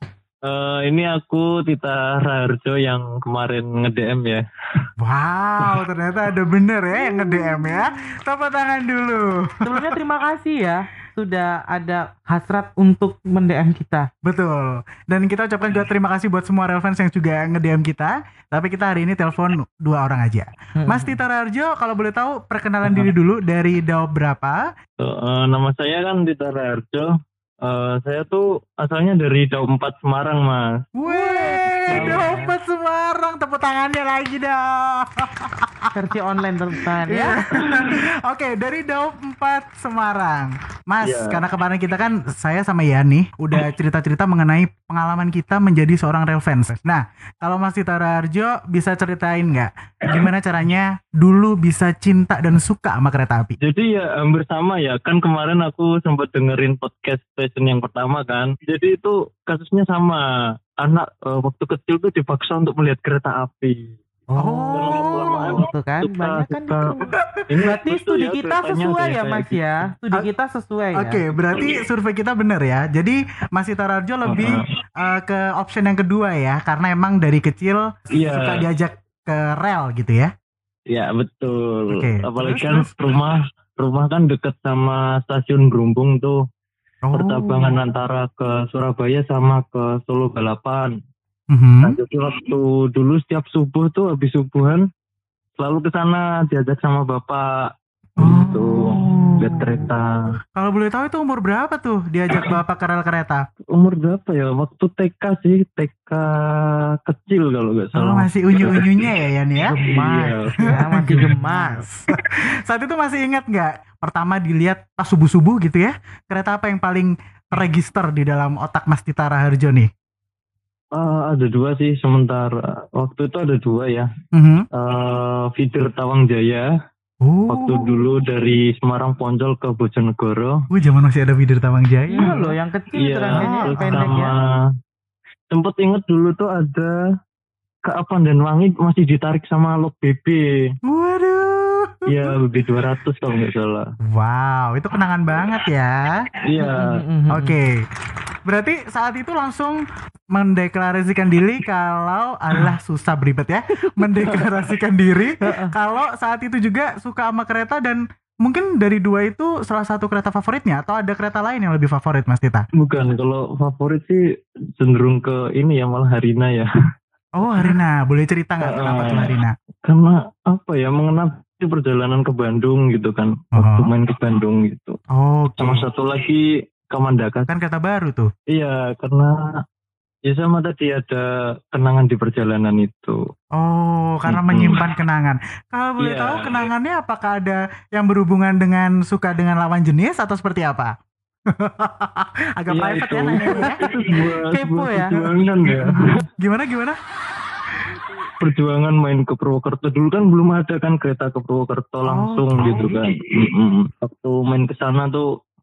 Eh, ini aku Tita Raharjo yang kemarin nge-DM ya. Wow, ternyata ada bener ya yang nge-DM ya. Tepuk tangan dulu. sebelumnya terima kasih ya sudah ada hasrat untuk mendm kita Betul. Dan kita ucapkan juga terima kasih buat semua relevans yang juga nge-DM kita. Tapi kita hari ini telepon dua orang aja. Mas Tita Rarjo, kalau boleh tahu perkenalan diri dulu dari Daop berapa? Eh, nama saya kan Tita Raharjo. Eh, saya tuh asalnya dari 4 Semarang, Mas. Wih, Daop Semarang. Tepuk tangannya lagi dong. versi online teman ya Oke, dari Daop 4 Semarang. Mas, Iya. karena kemarin kita kan saya sama Yani udah cerita-cerita mengenai pengalaman kita menjadi seorang relevans. Nah, kalau Mas Tita Rarjo bisa ceritain nggak gimana caranya dulu bisa cinta dan suka sama kereta api? Jadi ya hampir sama ya. Kan kemarin aku sempat dengerin podcast station yang pertama kan. Jadi itu kasusnya sama. Anak eh, waktu kecil tuh dipaksa untuk melihat kereta api. Oh, gitu kan Suka, banyak kan suka. itu Ini berarti studi ya, kita ceritanya sesuai kayak ya kayak mas gitu. ya studi Ah, kita sesuai ya Oke, berarti survei kita benar ya. Jadi Mas Tita Rarjo lebih eh, ke option yang kedua ya, karena emang dari kecil Iya. suka diajak ke rel gitu ya. Ya betul. Oke, Apalagi terus, kan terus? rumah rumah kan deket sama stasiun Gerumbung tuh. Oh. Pertambangan antara ke Surabaya sama ke Solo balapan. Mhm. Nah, jadi waktu dulu setiap subuh tuh habis subuhan selalu ke sana diajak sama bapak gitu Oh. lihat kereta. Kalau boleh tahu itu umur berapa tuh diajak bapak ke rel kereta? Umur berapa ya? Waktu TK sih, TK kecil kalau nggak Oh, salah. masih unyu-unyunya ya Yan ya? gemas Iya. ya masih gemas Saat itu masih ingat nggak? Pertama dilihat pas subuh-subuh gitu ya, kereta apa yang paling terregister di dalam otak Mas Tita Raharjo nih? Ah, ada dua sih sementara. Waktu itu ada dua ya. Mhm. eh feeder Tawang Jaya Oh. waktu dulu dari Semarang Poncol ke Bojonegoro. Wih, zaman masih ada feeder Tawang Jaya. iya loh yang kecil itu Iya, yang terus pendek sama ya sempet inget dulu tuh ada ke Pandanwangi masih ditarik sama Lok BB. Waduh. Iya, BB 200 kalau nggak salah. Wow, itu kenangan banget ya. Iya. Mhm, mhm. Berarti saat itu langsung mendeklarasikan diri kalau adalah susah beribet ya. Mendeklarasikan diri kalau saat itu juga suka sama kereta dan mungkin dari dua itu salah satu kereta favoritnya atau ada kereta lain yang lebih favorit Mas Tita? Bukan, kalau favorit sih cenderung ke ini ya malah Harina ya. Oh Harina, boleh cerita nggak kenapa tuh Harina? Karena apa ya mengenal perjalanan ke Bandung gitu kan. Waktu Oh. main ke Bandung gitu. Oke. Sama satu lagi Kamandaka. Kan kereta baru tuh. Iya, karena ya sama tadi ada kenangan di perjalanan itu. Oh, karena menyimpan kenangan. Kalau boleh Iya. tahu kenangannya apakah ada yang berhubungan dengan suka dengan lawan jenis atau seperti apa? Agak Iya, private itu. ya nanya sebuah, Kepo ya. perjuangan ya. Gimana gimana? perjuangan main ke Purwokerto dulu kan belum ada kan kereta ke Purwokerto langsung Oh. gitu kan. Waktu main ke sana tuh